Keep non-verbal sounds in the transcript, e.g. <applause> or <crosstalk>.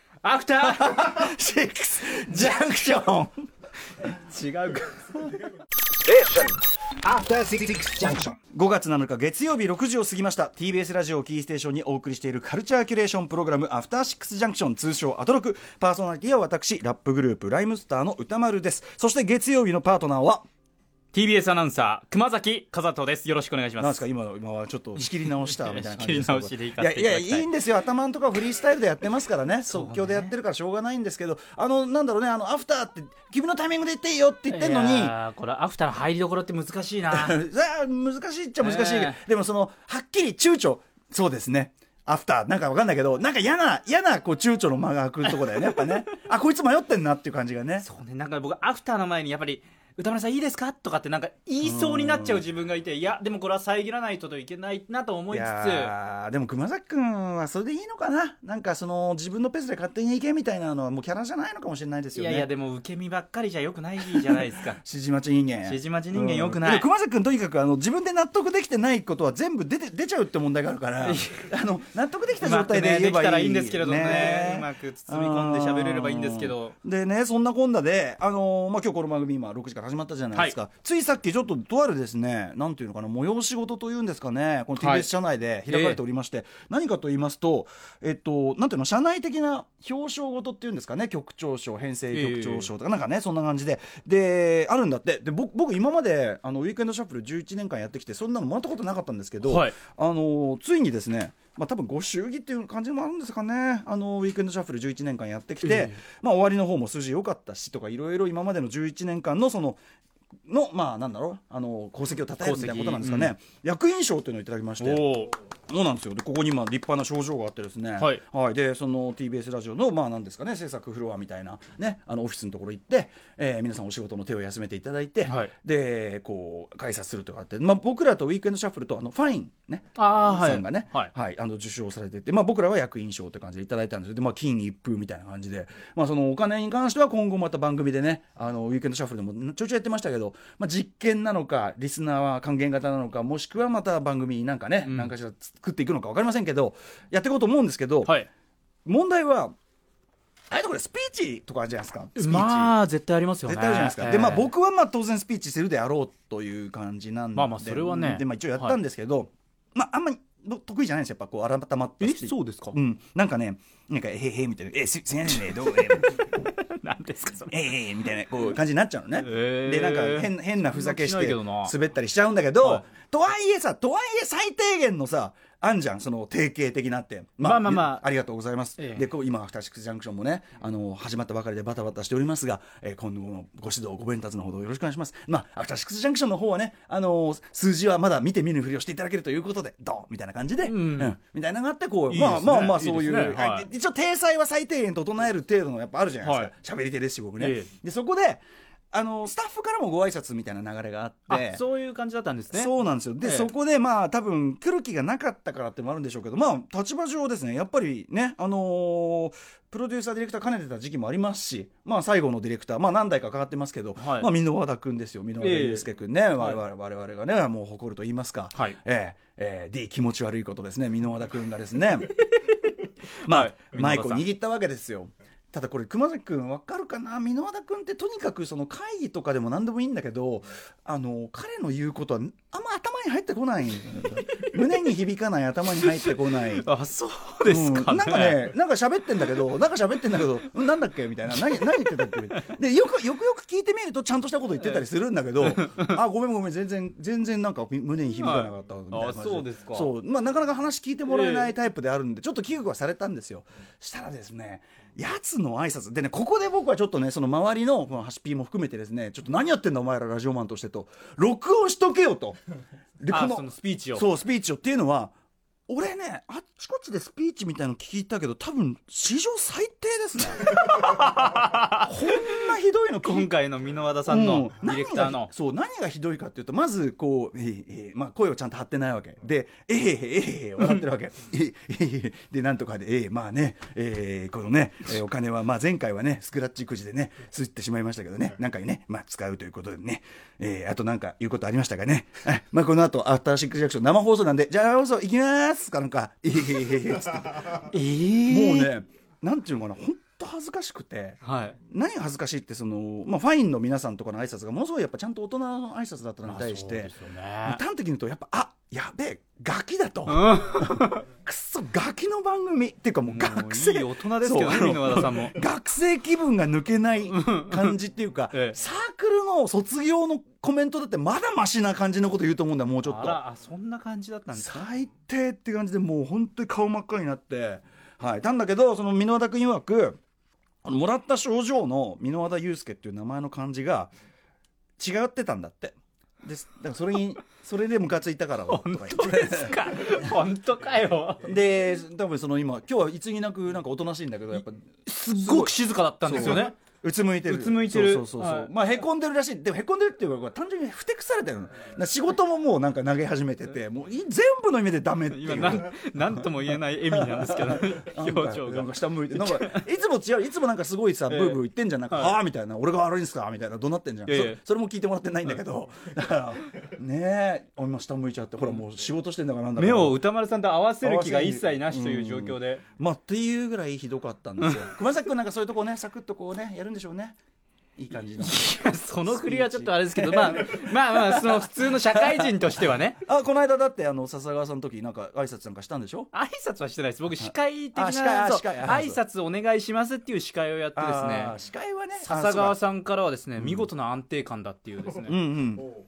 ア <laughs> フタシックスジャンクションー違うか。 After Six Junction. 5月7日月曜日6時を過ぎました TBS ラジオをキーステーションにお送りしているカルチャーキュレーションプログラム「アフターシックスジャンクション」通称アトロクパーソナリティは私ラップグループライムスターの歌丸ですそして月曜日のパートナーは TBS アナウンサー、熊崎和人です。よろしくお願いしなんま。ですすか今の今はちょっと仕切り直したみたいな感じす仕切り直しでいかせていただやきたいいやいいんですよ頭のとこはフリースタイルでやってますからね即興でやってるからしょうがないんですけどあのなんだろうねあのアフターって君のタイミングで言っていいよって言ってんのいにやーこれアフターの入りどころって難しいな。 <laughs> あ難しいっちゃ難しいけど、えでもそのはっきり躊躇そうですねアフターなんかわかんないけどなんか嫌な嫌なこう躊躇の間が空くとこだよねやっぱねあこいつ迷ってんなっていう感じがねそうね、なんか僕、アフターの前にやっぱり、歌丸さんいいですかとかってなんか言いそうになっちゃう自分がいて、いや、でもこれは遮らないといけないなと思いつつ、やーでも熊崎君はそれでいいのかななんかその自分のペースで勝手に行けみたいなのはもうキャラじゃないのかもしれないですいよやね。いや、でも受け身ばっかりじゃよくないじゃないですか <laughs> 指示待ち人間指示待ち人間良くないでも熊崎君とにかくあの自分で納得できてないことは全部出て <laughs> 出ちゃうって問題があるからあの納得できたう状まく態でね、言えでばきいい、たらいいんですけれどもねねうまく包み込んで喋れればいいんですけど。うんでねそんなこんなで、あのーまあ、今日この番組今6時から始まったじゃないですか、ついさっきちょっととあるですねなんていうのかな催し事というんですかねこのは TBS い社内で開かれておりまして、何かと言いますとえっとなんていうの社内的な表彰事っていうんですかね局長賞編成局長賞とか、なんかねそんな感じでであるんだってで僕僕今まであのウィークエンドシャッフル11年間やってきてそんなのもらったことなかったんですけど、はいあのついにですね、まあ、多分ご祝儀っていう感じもあるんですかねあのウィークエンドシャッフル11年間やってきて、まあ、終わりの方も数字良かったしとかいろいろ今までの11年間のそののまあなんだろうあの功績をたたえるみたいなことなんですかね、役員賞というのをいただきましておーそうなんですよでここに今立派な賞状があってですね、はいでその TBS ラジオのまあなんですかね制作フロアみたいな、ね、あのオフィスのところ行って、えー皆さんお仕事の手を休めていただいて、はいでこう解説するとかって、まあ、僕らとウィークエンドシャッフルとあのファインねあーはいさんがね、はいあの受賞されてて、まあ、僕らは役員賞って感じでいただいたんですけど、まあ、金一封みたいな感じで、まあ、そのお金に関しては今後また番組でねあのウィークエンドシャッフルでもちょいちょいやってましたけど、まあ、実験なのかリスナーは還元型なのかもしくはまた番組なんかね、なんかしら作っていくのか分かりませんけどやっていこうと思うんですけど、はい。問題はあれこれスピーチとかあるじゃないですかスピーチ。まあ、絶対ありますよね。絶対あるじゃないですか、ええでまあ僕はまあ当然スピーチするであろうという感じなんでまあまあそれはねで、まあ、一応やったんですけど、まああんまり得意じゃないんですよやっぱこう改まったえ、スピーチそうですかうん、なんかねなんか「えへへ」みたいな「えすすいませんねどうえ <laughs> なんですか、それ。えええみたいなこう感じになっちゃうのね、へえでなんか変変なふざけしそんな気ないてけどな滑ったりしちゃうんだけど、はいとはいえさとはいえ最低限のさあんじゃんその定型的なって、まあまあまあありがとうございます、ええでこう今「アフターシックスジャンクション」もねあの始まったばかりでバタバタしておりますが、えー今後のご指導ご鞭達のほどよろしくお願いしますまあ「アフターシックスジャンクション」の方はね、あの数字はまだ見て見ぬふりをしていただけるということでどうみたいな感じで、んうんみたいなのがあってこういいですまねあまあまあいいですそねういうはいはい一応体裁は最低限整える程度のやっぱあるじゃないですか喋、り手ですし僕ね、えでそこであのスタッフからもご挨拶みたいな流れがあってあ、そういう感じだったんですね。そうなんですよで、ええそこでまあ多分来る気がなかったからってのもあるんでしょうけどまあ立場上ですねやっぱりねあのープロデューサーディレクター兼ねてた時期もありますしまあ最後のディレクターまあ何代か変わってますけど、はいまあ箕輪田君ですよ箕輪田ええ祐介君ね、我々我々がねもう誇ると言いますか、はいええええ D 気持ち悪いことですね箕輪田君がです <laughs> ねまあ、はいマイクを箕輪田さん握ったわけですよただこれ熊崎君わかるかな箕輪田君ってとにかくその会議とかでも何でもいいんだけどあの彼の言うことはあんま頭に入ってこ <laughs> ない胸に響かない頭に入ってこないあそうですうかね、んなんかねなんか喋ってんだけどなんか喋ってんだけどうんなんだっけみたいな何何言ってたっけでよくよくよく聞いてみるとちゃんとしたこと言ってたりするんだけ <laughs> どあごめんごめん全然全然なんか胸に響かなかったわみたいな感じあそうですかそう、まあ、なかなか話聞いてもらえないタイプであるんでちょっと危惧はされたんですよしたらですねやつの挨拶でねここで僕はちょっとねその周りのこのハシピーも含めてですねちょっと何やってんだお前らラジオマンとしてと録音しとけよと。で <laughs> あこのそのスピーチをそうスピーチをっていうのは俺ねあっちこっちでスピーチみたいの聞いたけど多分史上最低です <laughs> ねこんなひどいの聞い今回の箕輪田さんのうんディレクターの何がそう何がひどいかっていうとまずこう、えーえーまあ、声をちゃんと張ってないわけで「えー、えー、えー、えー笑ってるわけえーえーえーでなんとかで「えー、まあね、えーこのね、えーお金は、まあ、前回はねスクラッチくじでねすってしまいましたけどね何回ね、まあ、使うということでね、えーあと何か言うことありましたかね、はいまあ、この後アフターシックスジャンクション生放送なんでじゃあ生放送行きます」かなんか「えー、えー、えーえーつってえもうもねなんていうのかな本当恥ずかしくて。はい何が恥ずかしいってその、まあ、ファインの皆さんとかの挨拶がものすごいやっぱちゃんと大人の挨拶だったのに対して、まあ端的に言うとやっぱあやべえガキだと、そうくっそガキの番組っていうかもうです学生よねもういい大人ですけどねそうあの箕輪田さん <laughs> も学生気分が抜けない感じっていうか、ええサークルの卒業のコメントだってまだマシな感じのこと言うと思うんだよもうちょっあと。らあそんな感じだったんですか最低って感じでもう本当に顔真っ赤になって、はい、なんだけどその箕輪田君曰くあのもらった症状の箕輪田祐介っていう名前の漢字が違ってたんだってですだからそれにそれでムカついた <laughs> からとか言ってか <laughs> 本当かよで多分その今今日はいつになくなんかおとなしいんだけどやっぱすっごく静かだったんですよねうつむいてるうつむいてるそうそうそうそう、はいまあへこんでるらしいでもへこんでるっていうか単純にふてくされてるのだから仕事ももうなんか投げ始めててもうい全部の意味でダメっていう今なんなんとも言えない笑みなんですけどねなんか表情ながんか下向いてなんかいつも違ういつもなんかすごいさ、ええブーブー言ってんじゃんなくて、はいああみたいな俺が悪いんすかみたいな怒鳴ってんじゃん、いやいやそそれも聞いてもらってないんだけど、 <laughs> だからねえあ今下向いちゃってほらもう仕事してんだからなんだか目らを歌丸さんと合わせる気が一切なしという状況でまあっていうぐらいひどかったんです <laughs> よ熊崎君なんかそういうとこねサクッとこうねやるんでしょうねいい感じのその振りはちょっとあれですけどまあまあまあその普通の社会人としてはねあこの間だってあの笹川さんの時なんか挨拶なんかしたんでしょ挨拶はしてないです僕司会的あ司会あなそう司会あ挨拶お願いしますっていう司会をやってですねあー司会はね笹川ささんからはですね見事な安定感だっていうですんうねん